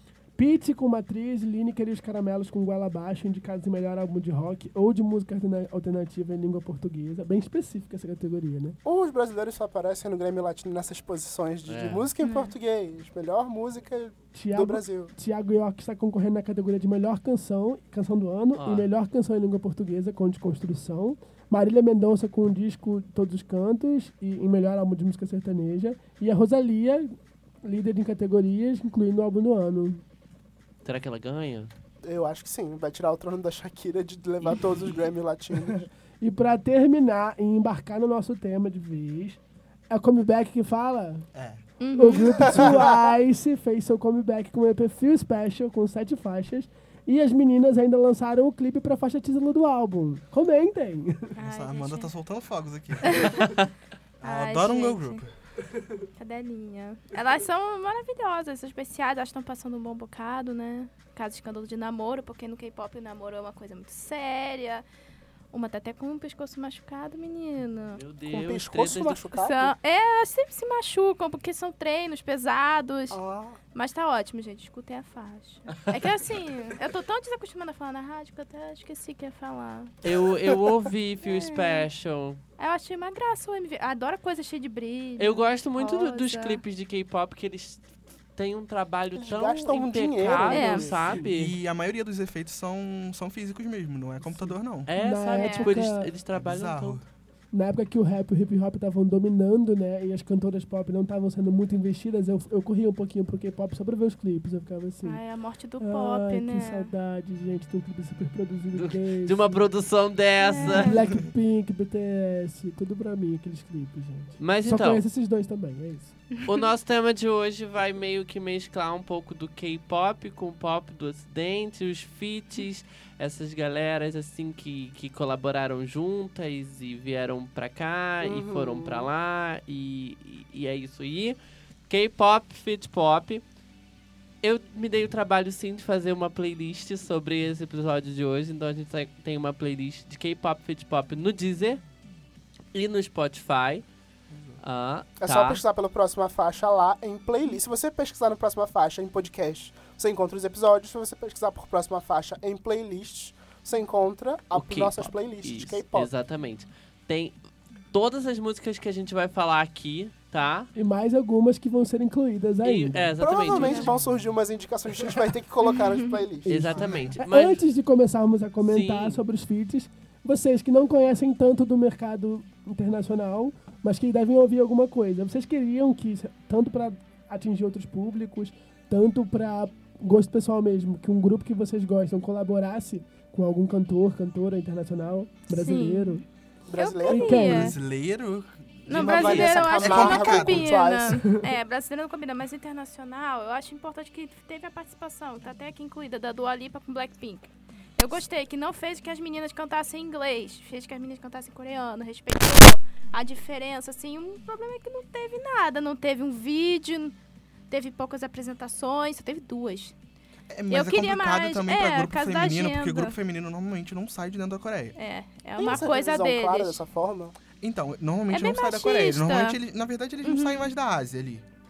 Pete com Matriz, Lineker e os Caramelos com Goela Abaixo, indicados em melhor álbum de rock ou de música alterna- alternativa em língua portuguesa. Bem específica essa categoria, né? Os brasileiros só aparecem no Grammy Latino nessas posições de, de É. música Hum. em português. Melhor música do Tiago, Brasil. Tiago York está concorrendo na categoria de melhor canção, canção do ano, Ah. e melhor canção em língua portuguesa com Desconstrução. Marília Mendonça com o disco Todos os Cantos, e em melhor álbum de música sertaneja. E a Rosalia, líder em categorias, incluindo o álbum do ano. Será que ela ganha? Eu acho que sim. Vai tirar o trono da Shakira de levar todos os Grammy latinos. E pra terminar e embarcar no nosso tema de vez, é o comeback que fala? É. Uhum. O grupo Twice fez seu comeback com o EP Feel Special, com sete faixas. E as meninas ainda lançaram o clipe pra faixa título do álbum. Comentem! Nossa, Ai, a Amanda gente. tá soltando fogos aqui. Ai, Ela adora um girl gente. group. Cadelinha. Elas são maravilhosas, são especiais, elas estão passando um bom bocado, né? Caso de escândalo de namoro, porque no K-pop o namoro é uma coisa muito séria. Uma tá até com o pescoço machucado, menina. Meu Com o Deus, pescoço tretas do... machucado. São- é, elas sempre se machucam, porque são treinos pesados. Ah, Mas tá ótimo, gente. Escutem a faixa. É que assim, eu tô tão desacostumada a falar na rádio que eu até esqueci que ia falar. eu, eu ouvi Feel Special. Eu achei uma graça o MV. Adoro coisa cheia de brilho. Eu gosto muito do- dos Rosa. clipes de K-pop que eles têm um trabalho Eles tão gastam um dinheiro impecável, nisso. sabe? E a maioria dos efeitos são, são físicos mesmo, não é computador, não. É, Na sabe? Tipo, eles, época- eles trabalham bizarro. tão... na época que o rap e o hip hop estavam dominando, né? E as cantoras pop não estavam sendo muito investidas, eu, eu corria um pouquinho pro K-pop só pra ver os clipes. Eu ficava assim. Ai, a morte do "Ai, pop, que né? saudade, gente, de um clipe super produzido. De uma produção dessa. É. Blackpink, BTS, tudo pra mim, aqueles clipes, gente. Mas Só então, conheço esses dois também, é isso. o nosso tema de hoje vai meio que mesclar um pouco do K-pop com o pop do Ocidente, os feats, essas galeras assim que, que colaboraram juntas e vieram pra cá e Uhum. foram pra lá e, e- e é isso aí. K-pop, feat pop. Eu me dei o trabalho sim de fazer uma playlist sobre esse episódio de hoje, então a gente tem- tem uma playlist de K-pop, feat pop no Deezer e no Spotify. Ah, É tá. só pesquisar pela próxima faixa lá em playlist. Se você pesquisar na próxima faixa em podcast, você encontra os episódios. Se você pesquisar por próxima faixa em playlist, você encontra O as K-pop. nossas playlists de Isso, K-pop. Exatamente. Tem todas as músicas que a gente vai falar aqui, tá? E mais algumas que vão ser incluídas E- ainda. é, exatamente. Provavelmente vão surgir umas indicações que a gente vai ter que colocar nas playlists. Exatamente. É, Mas Antes de começarmos a comentar Sim. sobre os feats, vocês que não conhecem tanto do mercado internacional, mas que devem ouvir alguma coisa, vocês queriam que, isso- tanto para atingir outros públicos, tanto para gosto pessoal mesmo, que um grupo que vocês gostam colaborasse com algum cantor, cantora internacional, brasileiro? Brasileiro? Eu Quem? queria. Brasileiro? Não, Diva brasileiro eu Vanessa acho que Camargo, não Twice. combina. É, brasileiro não combina, mas internacional eu acho importante que teve a participação, tá até aqui incluída, da Dua Lipa com Blackpink. Eu gostei, que não fez que as meninas cantassem em inglês, fez que as meninas cantassem em coreano, respeitou a diferença, assim, um problema é que não teve nada, não teve um vídeo, teve poucas apresentações, só teve duas. É, mas Eu é queria complicado mais, também é, pra por grupo causa da feminino, porque o agenda. grupo feminino normalmente não sai de dentro da Coreia. É, é Tem uma essa coisa divisão deles. clara dessa forma? Então, normalmente É não bem sai da Coreia. machista. Uhum. Normalmente, ele, na verdade, eles não saem mais da Ásia ali.